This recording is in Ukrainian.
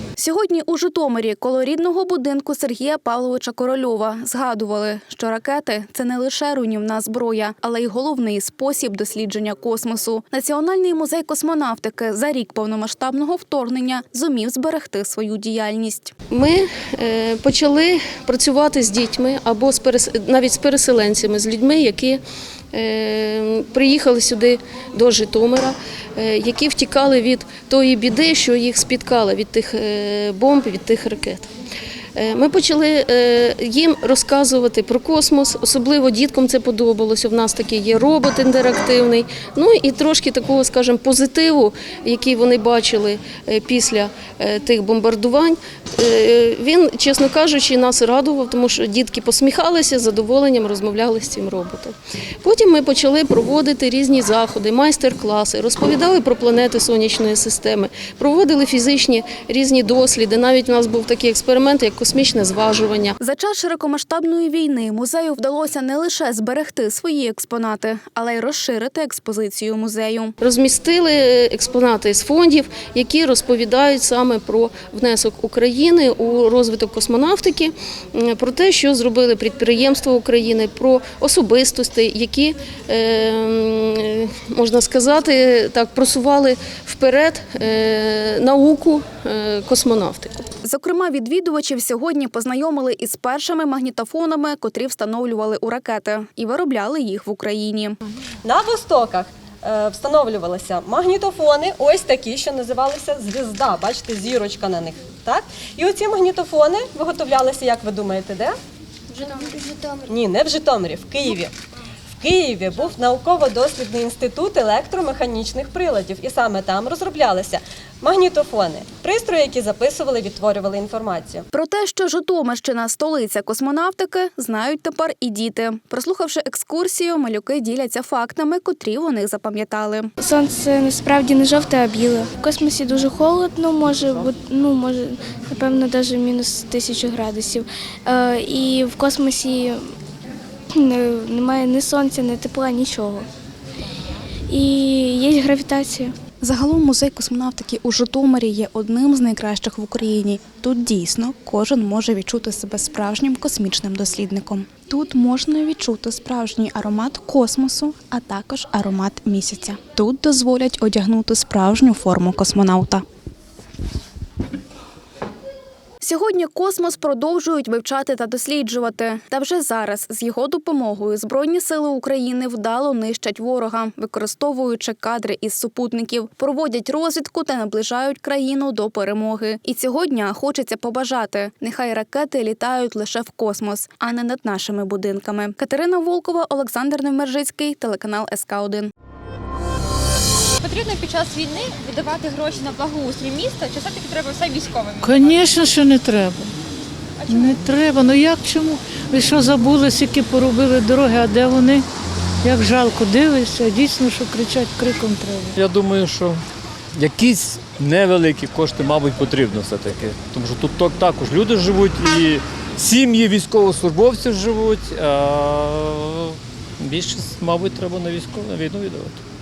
Сьогодні у Житомирі коло рідного будинку Сергія Павловича Корольова згадували, що ракети це не лише руйнівна зброя, але й головний спосіб дослідження космосу. Національний музей космонавтики за рік повномасштабного вторгнення зумів зберегти свою діяльність. Ми е, почали працювати з дітьми або з перес... навіть з переселенцями, з людьми, які е, приїхали сюди до Житомира, які втікали від тої біди, що їх спіткала від тих е, бомб, від тих ракет. Е, Ми почали е, їм розказувати про космос, особливо діткам це подобалося. В нас такий є робот інтерактивний. Ну і трошки такого, скажімо, позитиву, який вони бачили е, після тих бомбардувань. Він, чесно кажучи, нас радував, тому що дітки посміхалися, з задоволенням розмовляли з цим роботом. Потім ми почали проводити різні заходи, майстер-класи, розповідали про планети сонячної системи, проводили фізичні різні досліди. Навіть у нас був такий експеримент, як космічне зважування. За час широкомасштабної війни музею вдалося не лише зберегти свої експонати, але й розширити експозицію музею. Розмістили експонати з фондів, які розповідають саме про внесок України у розвиток космонавтики, про те, що зробили підприємства України, про особистості, які е, можна сказати, так просували вперед е, науку е, космонавтику. Зокрема, відвідувачів сьогодні познайомили із першими магнітофонами, котрі встановлювали у ракети, і виробляли їх в Україні. На востоках е, встановлювалися магнітофони, ось такі, що називалися звізда. Бачите, зірочка на них. Так? І оці магнітофони виготовлялися, як ви думаєте, де? Ні, не в Житомирі, в Києві. В Києві був науково-дослідний інститут електромеханічних приладів, і саме там розроблялися магнітофони, пристрої, які записували, відтворювали інформацію. Про те, що Житомирщина столиця космонавтики, знають тепер і діти. Прослухавши екскурсію, малюки діляться фактами, котрі вони запам'ятали. Сонце насправді не жовте, а біле. В космосі дуже холодно, може бути, ну може, напевно, навіть мінус тисячу градусів. Е, і в космосі немає ні сонця, ні тепла, нічого. І є гравітація. Загалом музей космонавтики у Житомирі є одним з найкращих в Україні. Тут дійсно кожен може відчути себе справжнім космічним дослідником. Тут можна відчути справжній аромат космосу, а також аромат місяця. Тут дозволять одягнути справжню форму космонавта. Сьогодні космос продовжують вивчати та досліджувати. Та вже зараз з його допомогою Збройні сили України вдало нищать ворога, використовуючи кадри із супутників, проводять розвідку та наближають країну до перемоги. І цього дня хочеться побажати: нехай ракети літають лише в космос, а не над нашими будинками. Катерина Волкова, Олександр Невмержицький, телеканал СК 1 Потрібно під час війни віддавати гроші на благоустрій міста, чи все-таки треба все військовим? Звісно, що не треба. Не треба. Ну як чому? Ви що забули, скільки поробили дороги, а де вони? Як жалко дивишся, дійсно, що кричать криком треба. Я думаю, що якісь невеликі кошти, мабуть, потрібно все-таки. Тому що тут також люди живуть і сім'ї військовослужбовців живуть, а більшість, мабуть, треба на військову на війну віддавати.